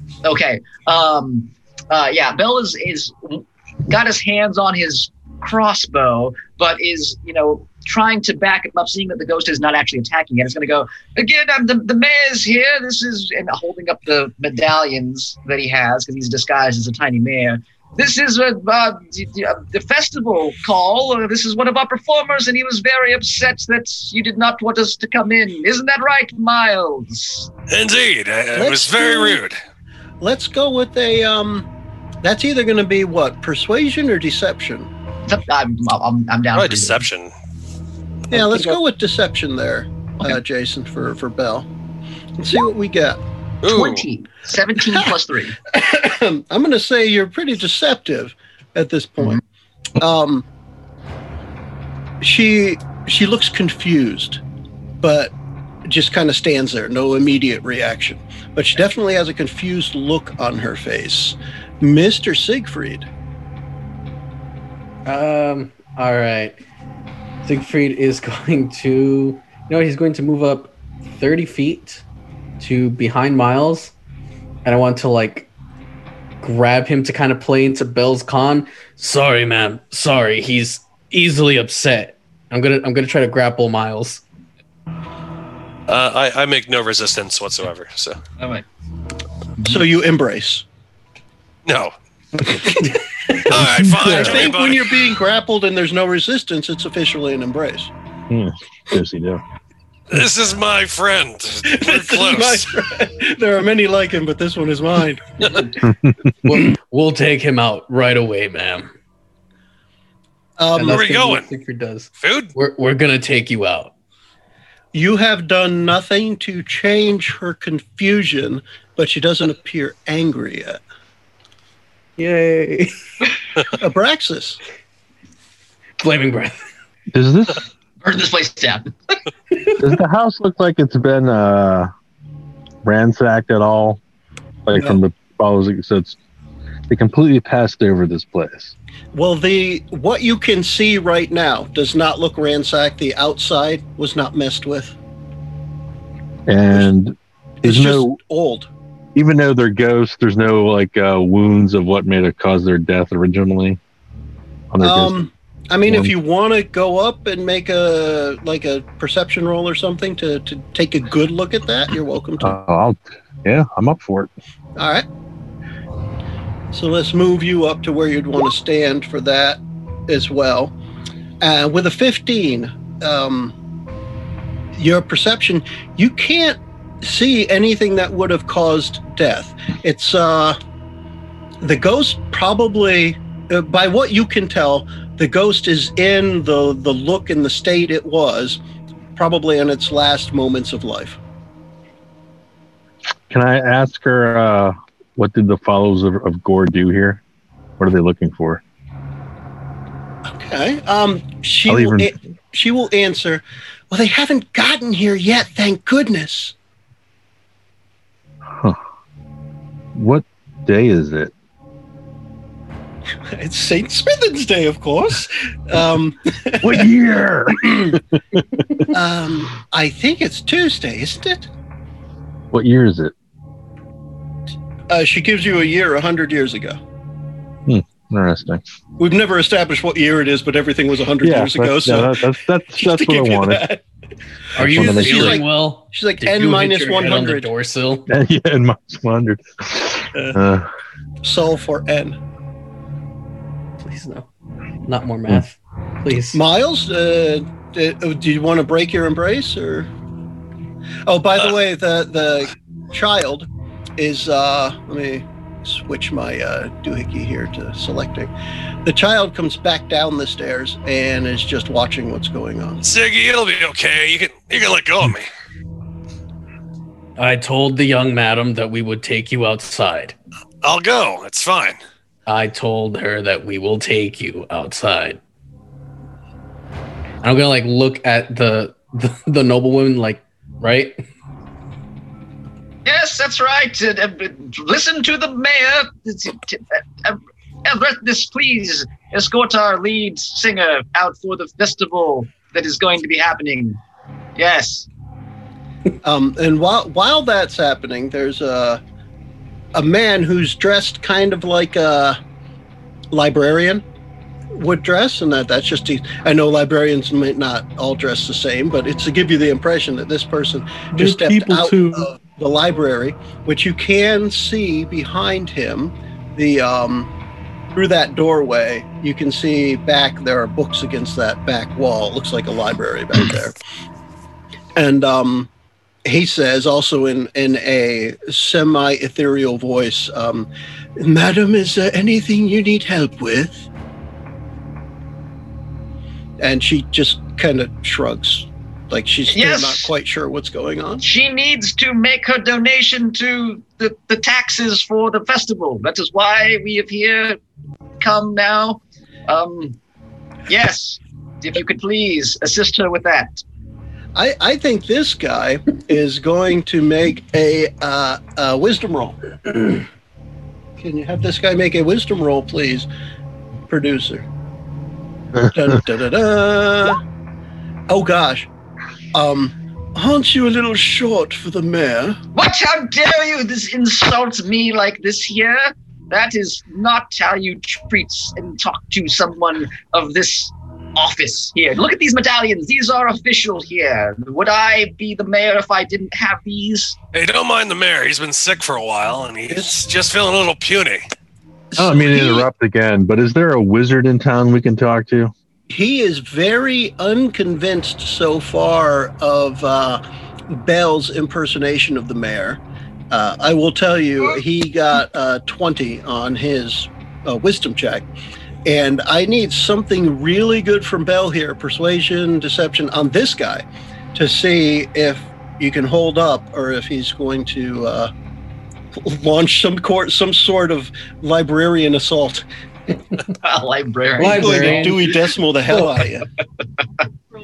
Okay. Um. Uh. Yeah. Bell is is got his hands on his crossbow, but is you know trying to back him up, seeing that the ghost is not actually attacking it. It's going to go again. I'm the the mayor's here. This is and holding up the medallions that he has because he's disguised as a tiny mayor. This is a, uh, the, uh, the festival call. Uh, this is one of our performers, and he was very upset that you did not want us to come in. Isn't that right, Miles? Indeed, uh, it was very do- rude. Let's go with a. Um, that's either going to be what persuasion or deception. I'm, I'm, I'm down. Probably for either. deception. Yeah, let's go with deception there, uh, Jason, for for Bell. Let's see what we get. Ooh, 20. 17 plus 3. I'm going to say you're pretty deceptive at this point. Um, she she looks confused, but just kind of stands there, no immediate reaction. But she definitely has a confused look on her face. Mr. Siegfried, Um. All right. Siegfried is going to. You know, he's going to move up thirty feet to behind Miles, and I want to like grab him to kind of play into Bell's con. Sorry, ma'am. Sorry, he's easily upset. I'm gonna I'm gonna try to grapple Miles. Uh, I, I make no resistance whatsoever. So All right. So you embrace. no. All right, fine. I Jimmy think when you're being grappled and there's no resistance, it's officially an embrace. Yes, you do. This is my friend. We're This is my friend. There are many like him, but this one is mine. We'll, we'll take him out right away, ma'am. Um, Where that's we gonna be what going? Siegfried does. Food? We're we're gonna take you out. you have done nothing to change her confusion, but she doesn't appear angry yet. Yay! Abraxas. Flaming breath. Does this Burn this place down. does the house look like it's been uh ransacked at all? Like No. from the follows so it's they completely passed over this place. Well, the what you can see right now does not look ransacked. The outside was not messed with. And It's there's just no old. Even though they're ghosts, there's no like uh wounds of what may have caused their death originally. Their Um, I mean, if you want to go up and make a like a perception roll or something to to take a good look at that, you're welcome to. Uh, I'll, yeah, I'm up for it. All right. So let's move you up to where you'd want to stand for that as well. Uh, with a 15, um, your perception, you can't see anything that would have caused death. It's uh, the ghost probably, uh, by what you can tell, the ghost is in the the look and the state it was, probably in its last moments of life. Can I ask her uh what did the followers of, of Gore do here? What are they looking for? Okay. Um, she I'll will, even- a- she will answer. Well, they haven't gotten here yet, thank goodness. What day is it? It's Saint Smithens Day, of course. Um, What year? um, I think it's Tuesday, isn't it? what year is it? Uh, she gives you a year a hundred years ago. Interesting. We've never established what year it is, but everything was a hundred years ago. that's, So yeah, that's that's that's what I wanted. that. Are you wanna make sure. feeling well? She's like Did n you hit minus your one head on the hundred. door sill. yeah, in minus one hundred. Uh, Sol for n. Please no, not more math. Please. Miles, uh, uh, do you want to break your embrace or? Oh, by the Uh. way, the the child is. Uh, let me switch my uh, doohickey here to selecting. The child comes back down the stairs and is just watching what's going on. Ziggy, it'll be okay. You can you can let go of me. I told the young madam that we would take you outside. I'll go. It's fine. I told her that we will take you outside. And I'm gonna like look at the the, the noblewoman like right. Yes, that's right. Uh, uh, listen to the mayor. Uh, uh, Albertus, please escort our lead singer out for the festival that is going to be happening. Yes. Um, and while while that's happening, there's a a man who's dressed kind of like a librarian would dress, and that that's just. I know librarians might not all dress the same, but it's to give you the impression that this person just stepped out of the library, which you can see behind him. The um, through that doorway, you can see back there are books against that back wall. It looks like a library back there, and um, he says also in in a semi ethereal voice, um, "Madam, is there anything you need help with?" And she just kind of shrugs, like she's still Yes. not quite sure what's going on. She needs to make her donation to the, the taxes for the festival. That is why we have here come now. Um, yes, if you could please assist her with that. I, I think this guy is going to make a, uh, a wisdom roll. Can you have this guy make a wisdom roll, please, producer? Dun, dun, dun, dun. Oh gosh. Um, aren't you a little short for the mayor? What? How dare you this insults me like this here? That is not how you treat and talk to someone of this office here. Look at these medallions. These are official here. Would I be the mayor if I didn't have these? Hey, don't mind the mayor. He's been sick for a while, and he's just feeling a little puny. I don't mean to interrupt again, but is there a wizard in town we can talk to? He is very unconvinced so far of uh, Bell's impersonation of the mayor. Uh, I will tell you, he got uh, 20 on his uh, wisdom check. And I need something really good from Bell here persuasion, deception on this guy to see if you can hold up or if he's going to uh, launch some court, some sort of librarian assault. Librarian. Going to Librarian. Dewey Decimal the hell out of you.